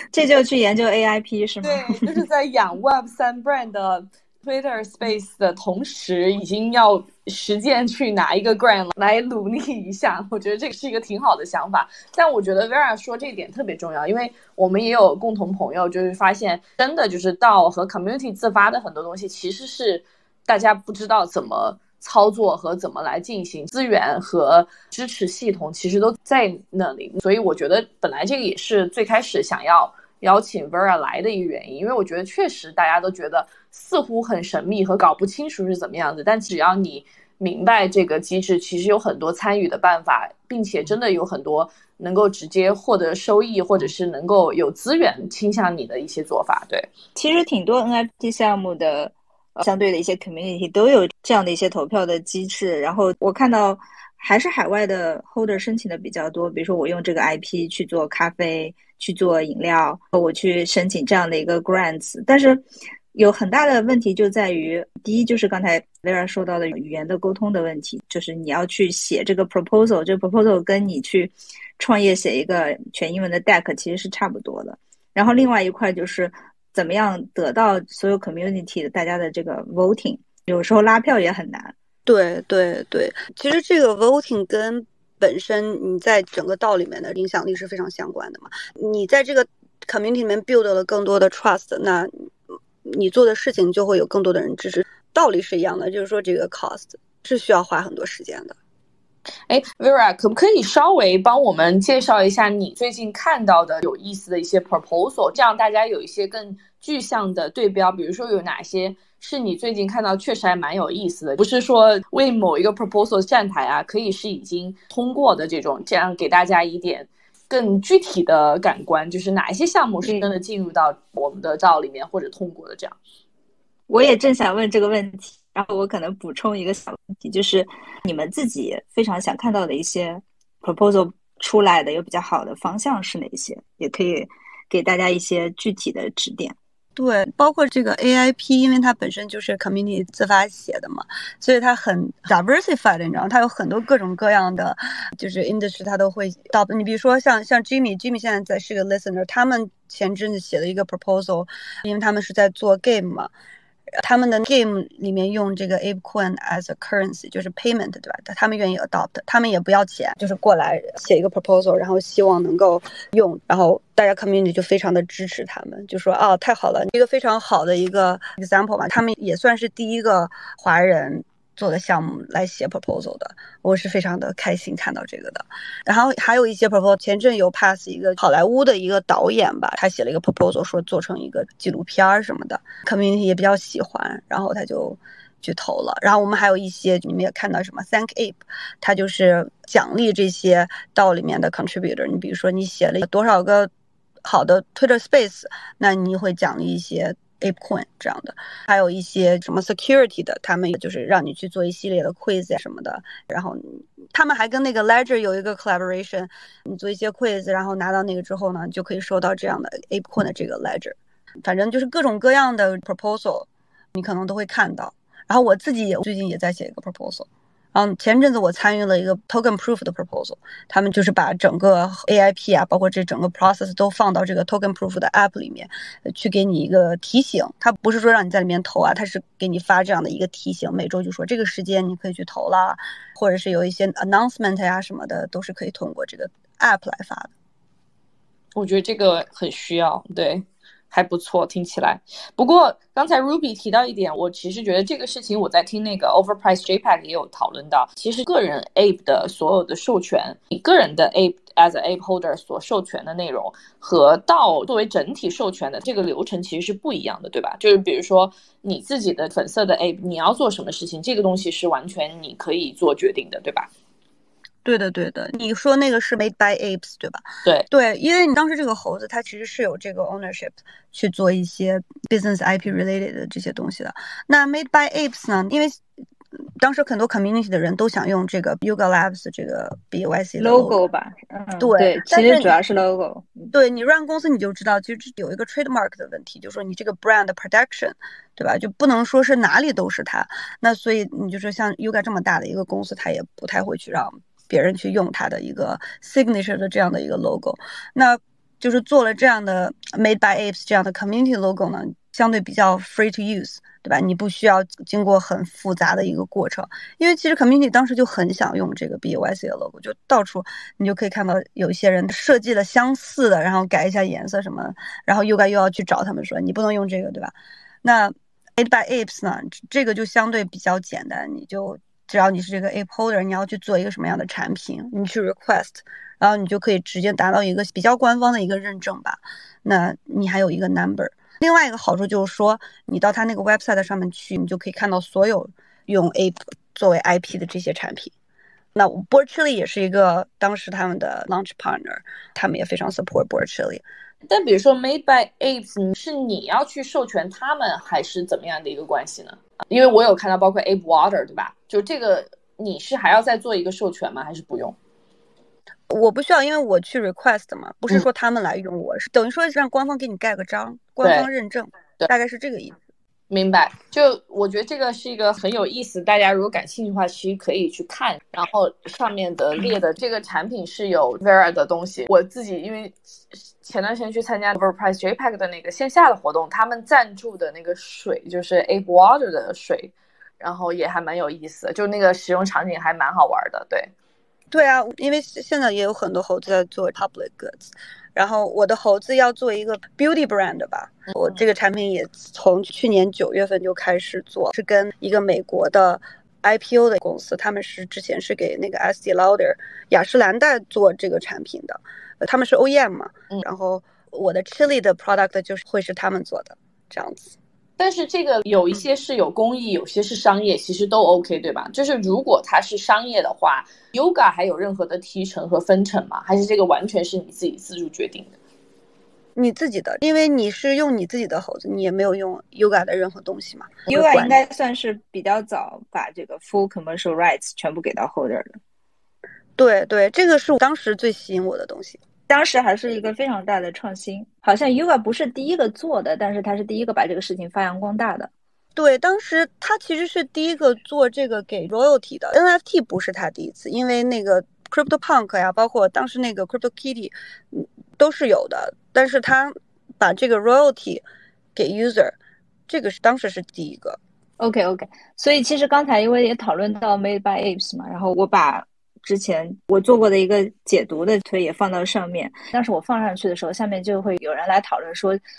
这就去研究 AIP 是吗？对，就是在养 Web 三 brand 的 Twitter Space 的同时，已经要实践去拿一个 grant 来努力一下。我觉得这个是一个挺好的想法。但我觉得 Vera 说这一点特别重要，因为我们也有共同朋友，就是发现真的就是到和 community 自发的很多东西，其实是。大家不知道怎么操作和怎么来进行，资源和支持系统其实都在那里，所以我觉得本来这个也是最开始想要邀请 Vera 来的一个原因，因为我觉得确实大家都觉得似乎很神秘和搞不清楚是怎么样子，但只要你明白这个机制，其实有很多参与的办法，并且真的有很多能够直接获得收益，或者是能够有资源倾向你的一些做法。对，其实挺多 NFT 项目的。相对的一些 community 都有这样的一些投票的机制，然后我看到还是海外的 holder 申请的比较多。比如说我用这个 IP 去做咖啡、去做饮料，我去申请这样的一个 grants。但是有很大的问题就在于，第一就是刚才 Vera 说到的语言的沟通的问题，就是你要去写这个 proposal，这个 proposal 跟你去创业写一个全英文的 deck 其实是差不多的。然后另外一块就是。怎么样得到所有 community 的大家的这个 voting？有时候拉票也很难。对对对，其实这个 voting 跟本身你在整个道里面的影响力是非常相关的嘛。你在这个 community 里面 build 了更多的 trust，那你做的事情就会有更多的人支持。道理是一样的，就是说这个 cost 是需要花很多时间的。哎，Vera，可不可以稍微帮我们介绍一下你最近看到的有意思的一些 proposal，这样大家有一些更具象的对标。比如说有哪些是你最近看到确实还蛮有意思的，不是说为某一个 proposal 站台啊，可以是已经通过的这种，这样给大家一点更具体的感官，就是哪一些项目是真的进入到我们的照里面或者通过的这样。我也正想问这个问题。然后我可能补充一个小问题，就是你们自己非常想看到的一些 proposal 出来的有比较好的方向是哪些？也可以给大家一些具体的指点。对，包括这个 AIP，因为它本身就是 community 自发写的嘛，所以它很 diversified，你知道，它有很多各种各样的，就是 industry 它都会到。你比如说像像 Jimmy，Jimmy 现在在是个 listener，他们前阵子写了一个 proposal，因为他们是在做 game 嘛。他们的 game 里面用这个 ApeCoin as a currency，就是 payment，对吧？他们愿意 adopt，他们也不要钱，就是过来写一个 proposal，然后希望能够用，然后大家 community 就非常的支持他们，就说啊，太好了，一个非常好的一个 example 嘛，他们也算是第一个华人。做的项目来写 proposal 的，我是非常的开心看到这个的。然后还有一些 proposal，前阵有 pass 一个好莱坞的一个导演吧，他写了一个 proposal，说做成一个纪录片儿什么的，community 也比较喜欢，然后他就去投了。然后我们还有一些，你们也看到什么 Thank Ape，他就是奖励这些道里面的 contributor。你比如说你写了多少个好的 Twitter Space，那你会奖励一些。ApeCoin 这样的，还有一些什么 security 的，他们就是让你去做一系列的 quiz 啊什么的，然后他们还跟那个 Ledger 有一个 collaboration，你做一些 quiz，然后拿到那个之后呢，就可以收到这样的 ApeCoin 的这个 Ledger，反正就是各种各样的 proposal，你可能都会看到。然后我自己也最近也在写一个 proposal。嗯，前阵子我参与了一个 token proof 的 proposal，他们就是把整个 AIP 啊，包括这整个 process 都放到这个 token proof 的 app 里面，去给你一个提醒。它不是说让你在里面投啊，它是给你发这样的一个提醒，每周就说这个时间你可以去投啦，或者是有一些 announcement 呀什么的，都是可以通过这个 app 来发的。我觉得这个很需要，对。还不错，听起来。不过刚才 Ruby 提到一点，我其实觉得这个事情我在听那个 Overpriced JPEG 也有讨论到。其实个人 Ape 的所有的授权，你个人的 Ape as a Ape holder 所授权的内容和到作为整体授权的这个流程其实是不一样的，对吧？就是比如说你自己的粉色的 Ape，你要做什么事情，这个东西是完全你可以做决定的，对吧？对的，对的，你说那个是 made by apes 对吧？对对，因为你当时这个猴子它其实是有这个 ownership 去做一些 business IP related 的这些东西的。那 made by apes 呢？因为当时很多 community 的人都想用这个 Yuga Labs 这个 BYC logo 吧，嗯，对对，其实主要是 logo。对你 run 公司你就知道，其实有一个 trademark 的问题，就是说你这个 brand protection，对吧？就不能说是哪里都是它。那所以你就说像 Yuga 这么大的一个公司，它也不太会去让别人去用它的一个 signature 的这样的一个 logo。那就是做了这样的 made by apes 这样的 community logo 呢，相对比较 free to use。对吧？你不需要经过很复杂的一个过程，因为其实 community 当时就很想用这个 B Y C 的 logo，就到处你就可以看到有一些人设计了相似的，然后改一下颜色什么，然后又该又要去找他们说你不能用这个，对吧？那 Made by Apes 呢？这个就相对比较简单，你就只要你是这个 ape holder，你要去做一个什么样的产品，你去 request，然后你就可以直接达到一个比较官方的一个认证吧。那你还有一个 number。另外一个好处就是说，你到他那个 website 上面去，你就可以看到所有用 ape 作为 IP 的这些产品。那 Board Chili 也是一个当时他们的 launch partner，他们也非常 support Board Chili。但比如说 Made by Apes，是你要去授权他们，还是怎么样的一个关系呢？因为我有看到包括 Abe Water，对吧？就这个你是还要再做一个授权吗？还是不用？我不需要，因为我去 request 嘛，不是说他们来用，我是等于说让官方给你盖个章，官方认证，大概是这个意思。明白。就我觉得这个是一个很有意思，大家如果感兴趣的话，其实可以去看。然后上面的列的这个产品是有 Vera 的东西。我自己因为前段时间去参加 Overprice JPEG 的那个线下的活动，他们赞助的那个水就是 Ape Water 的水，然后也还蛮有意思，就那个使用场景还蛮好玩的，对。对啊，因为现在也有很多猴子在做 public goods，然后我的猴子要做一个 beauty brand 吧，我这个产品也从去年九月份就开始做，是跟一个美国的 IPO 的公司，他们是之前是给那个 S D Lauder 雅诗兰黛做这个产品的，他们是 OEM 嘛，然后我的 Chili 的 product 就是会是他们做的这样子。但是这个有一些是有公益，有些是商业，其实都 OK，对吧？就是如果它是商业的话，Yoga 还有任何的提成和分成吗？还是这个完全是你自己自主决定的？你自己的，因为你是用你自己的猴子，你也没有用 Yoga 的任何东西嘛。Yoga 应该算是比较早把这个 full commercial rights 全部给到 holder 的。对对，这个是我当时最吸引我的东西。当时还是一个非常大的创新，好像 Yuga 不是第一个做的，但是他是第一个把这个事情发扬光大的。对，当时他其实是第一个做这个给 royalty 的 NFT，不是他第一次，因为那个 Crypto Punk 呀，包括当时那个 Crypto Kitty，嗯，都是有的。但是他把这个 royalty 给 user，这个是当时是第一个。OK OK，所以其实刚才因为也讨论到 Made by Apes 嘛，然后我把。之前我做过的一个解读的推也放到上面，但是我放上去的时候，下面就会有人来讨论说，